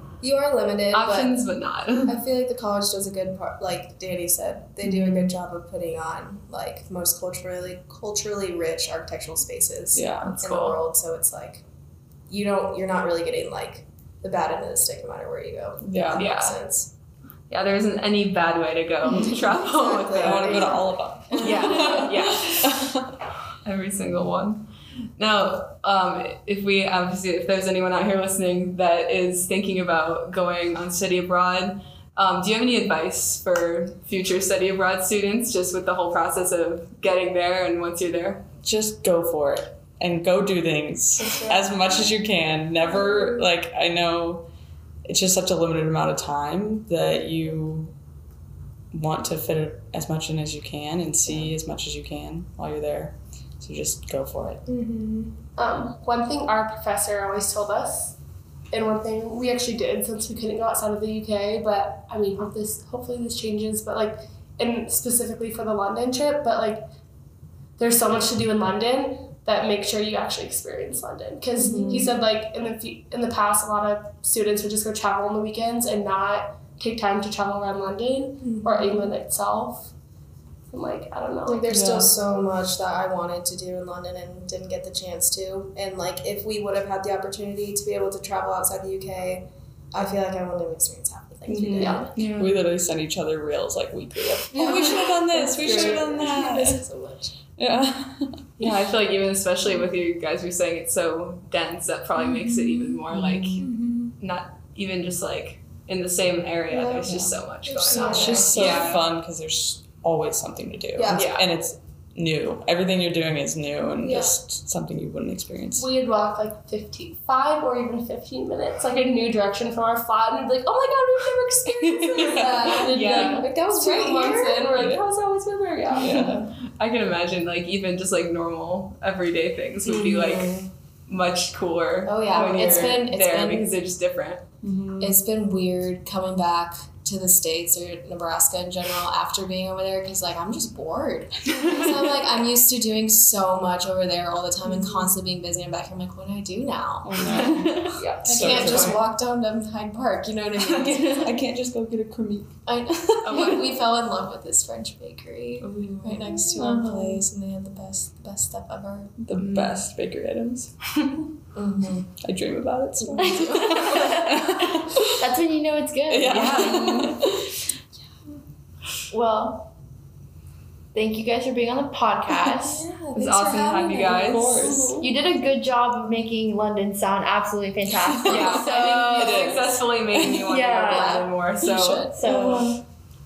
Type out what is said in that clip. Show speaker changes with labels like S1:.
S1: You are limited,
S2: options, but not.
S1: but I feel like the college does a good part. Like Danny said, they do a good job of putting on like most culturally culturally rich architectural spaces.
S3: Yeah.
S2: That's
S1: in the
S2: cool.
S1: world. So it's like you don't you're not really getting like the bad end of the stick no matter where you go.
S3: Yeah.
S1: That
S2: Yeah.
S1: makes sense.
S2: Yeah, there isn't any bad way to go to travel with
S1: Exactly.
S2: that.
S3: I want to go to all of them.
S2: Yeah, yeah. Every single one. Now, um, if we obviously, if there's anyone out here listening that is thinking about going on study abroad, um, do you have any advice for future study abroad students, just with the whole process of getting there and once you're there?
S3: just go for it and go do things as much as you can. Never,
S2: Mm-hmm.
S3: like, I know it's just such a limited amount of time that you want to fit it as much in as you can and see as much as you can while you're there. So just go for it.
S4: Um, one thing our professor always told us, and one thing we actually did since we couldn't go outside of the UK, but I mean, hope this hopefully this changes, but like, and specifically for the London trip, but like, there's so much to do in London that make sure you actually experience London. Because he said like in the fe- in the past, a lot of students would just go travel on the weekends and not take time to travel around London or England itself. And like, I don't know.
S1: Like there's
S3: Yeah.
S1: still so much that I wanted to do in London and didn't get the chance to. And like if we would have had the opportunity to be able to travel outside the UK, I feel like I wouldn't have experienced half the things we did.
S4: Yeah.
S2: Yeah.
S3: We literally send each other reels like weekly. Like, oh, we should have done this. We should have done
S1: I miss
S3: that.
S1: it so much.
S3: Yeah.
S2: Yeah, I feel like even especially with you guys were saying it's so dense, that probably makes it even more like not even just like in the same area.
S1: Yeah.
S2: There's just so much going
S1: There's so
S2: on.
S1: much.
S3: It's just so
S2: Yeah.
S3: fun because there's always something to do.
S1: Yeah.
S2: Yeah.
S3: And it's new. Everything you're doing is new and
S4: Yeah.
S3: just something you wouldn't experience.
S4: We'd walk like 15, five or even 15 minutes, like a new direction from our flat, and we'd be like, oh my god, we've never experienced that. And
S2: Yeah.
S4: Like,
S1: Like that was
S4: two
S1: right
S4: months
S1: here.
S4: in, we're like, that was always been there, yeah.
S3: Yeah.
S2: I can imagine like even just like normal everyday things would be like much cooler.
S1: Mm-hmm. Oh, yeah.
S2: when
S1: It's
S2: you're
S1: been- it's
S2: there
S1: been-
S2: because they're just different.
S1: It's been weird coming back to the states or Nebraska in general after being over there because like I'm just bored. 'Cause I'm like I'm used to doing so much over there all the time and constantly being busy. I'm back here. I'm like, what do I do
S4: Oh,
S1: now?
S3: I
S1: I
S3: So
S1: can't just
S3: different.
S1: walk down to Hyde Park. You know what I mean?
S3: can't, I can't just go get a creme.
S1: I
S2: Oh, wow.
S1: we fell in love with this French bakery right next to our place, and they had the best the best stuff ever.
S3: The
S4: Mm.
S3: best bakery items.
S4: Mm-hmm.
S3: I dream about it so much.
S5: That's when you know it's good.
S3: yeah.
S5: Well, thank you guys for being on the podcast.
S1: Yeah,
S2: It's awesome to have you guys.
S3: Of course.
S5: You did a good job of making London sound absolutely fantastic.
S2: Yeah, I think
S5: So,
S2: you successfully made me want
S5: Yeah.
S2: to go to London more.
S1: You
S2: So
S1: should.
S5: so,